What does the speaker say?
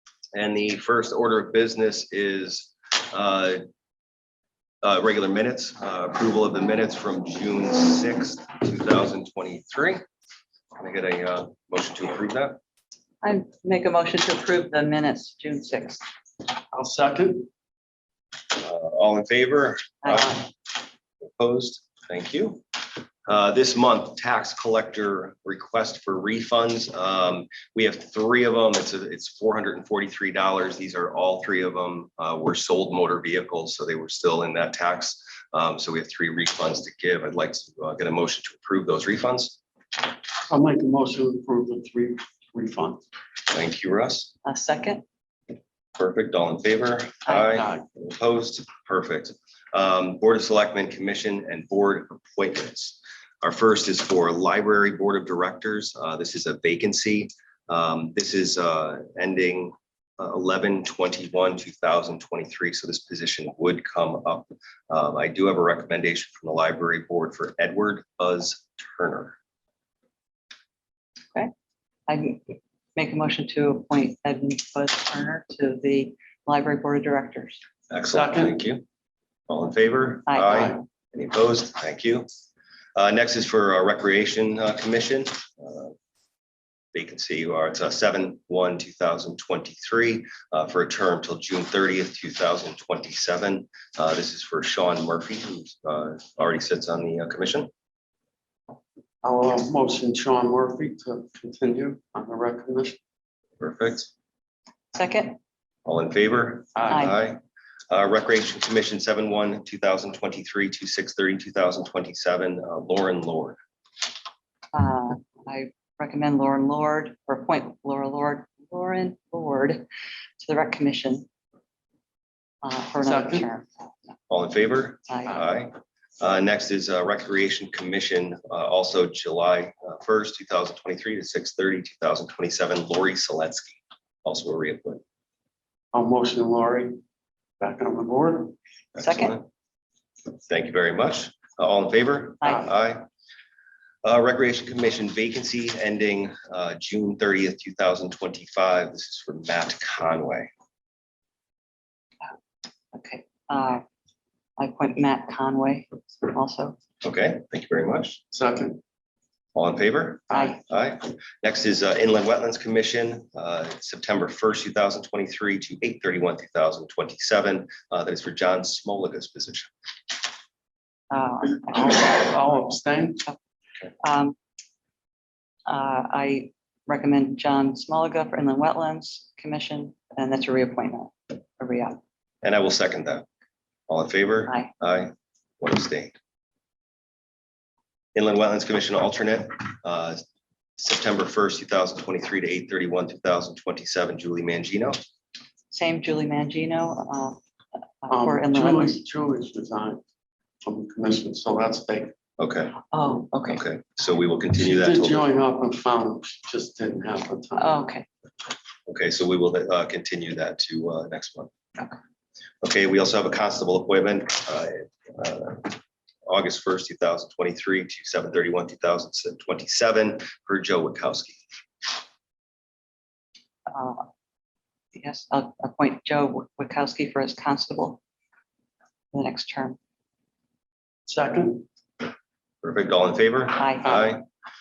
And the first order of business is uh, uh, regular minutes, uh, approval of the minutes from June 6th, 2023. Can I get a uh, motion to approve that? I make a motion to approve the minutes, June sixth. I'll second. Uh, All in favor? Opposed? Thank you. Uh, This month, tax collector request for refunds. Um, We have three of them. It's, a- it's $443. These are all three of them uh, were sold motor vehicles, so they were still in that tax. Um, So we have three refunds to give. I'd like to uh, get a motion to approve those refunds. I'll make a motion to approve the three refunds. Thank you, Russ. A second? Perfect. All in favor? Aye. Opposed? Perfect. Um, Board of Selectmen, Commission, and Board appointments. Our first is for Library Board of Directors. Uh, This is a vacancy. Um, This is uh, ending uh, eleven twenty-one, two thousand twenty-three, so this position would come up. Um, I do have a recommendation from the Library Board for Edward Buzz Turner. I make a motion to appoint Ed Buzz Turner to the Library Board of Directors. Excellent, Second. thank you. All in favor? Aye. Any opposed? Thank you. Uh, Next is for our Recreation uh, Commission. Uh, Vacancy, or it's uh, seven one, two thousand twenty-three, uh, for a term till June thirtieth, two thousand twenty-seven. Uh, This is for Sean Murphy, who uh, already sits on the uh, commission. I'll uh, motion Sean Murphy to continue on the recognition. Perfect. Second? All in favor? Aye. Aye. Uh, Recreation Commission, seven one, two thousand twenty-three to six thirty, two thousand twenty-seven, Lauren Lord. Uh, I recommend Lauren Lord, or appoint Laura Lord, Lauren Lord to the Rec Commission. uh, For another Second. term. All in favor? I Aye. Uh, Next is uh, Recreation Commission, uh, also July uh, 1st, 2023 to 6:30, 2027. Lori Seletsky, also a reappointment. I'll motion Lori back on the board. Second. Excellent. Thank you very much. Uh, All in favor? Aye. Aye. Uh, Recreation Commission vacancy ending uh, June 30th, 2025. This is for Matt Conway. Okay. Uh, I appoint Matt Conway also. Okay, thank you very much. Second. All in favor? Aye. Aye. Next is uh, Inland Wetlands Commission, uh, September 1st, 2023 to 8/31, 2027. Uh, That is for John Smoliga's position. Uh, I'll I'll abstain. Um, uh, I recommend John Smoliga for Inland Wetlands Commission, and that's a reappointment, a re-up. And I will second that. All in favor? Aye. Aye. One abstain. Inland Wetlands Commission alternate, uh, September 1st, 2023 to 8/31, 2027. Julie Mangino. Same Julie Mangino, uh, uh, for Um, Inland Wetlands. Julie's, Julie's resigned from the commission, so that's taken. Okay, Oh, okay, okay. So we will continue that. Did till- join up and found, she just didn't have the time. Oh, okay. Okay, so we will uh, continue that to uh, next one. Okay. Okay, we also have a constable appointment, uh, uh, August 1st, 2023 to 7:31, 2027 for Joe Witkowski. Uh, Yes, I'll appoint Joe Witkowski for his constable for the next term. Second. Perfect, all in favor? Aye. Aye.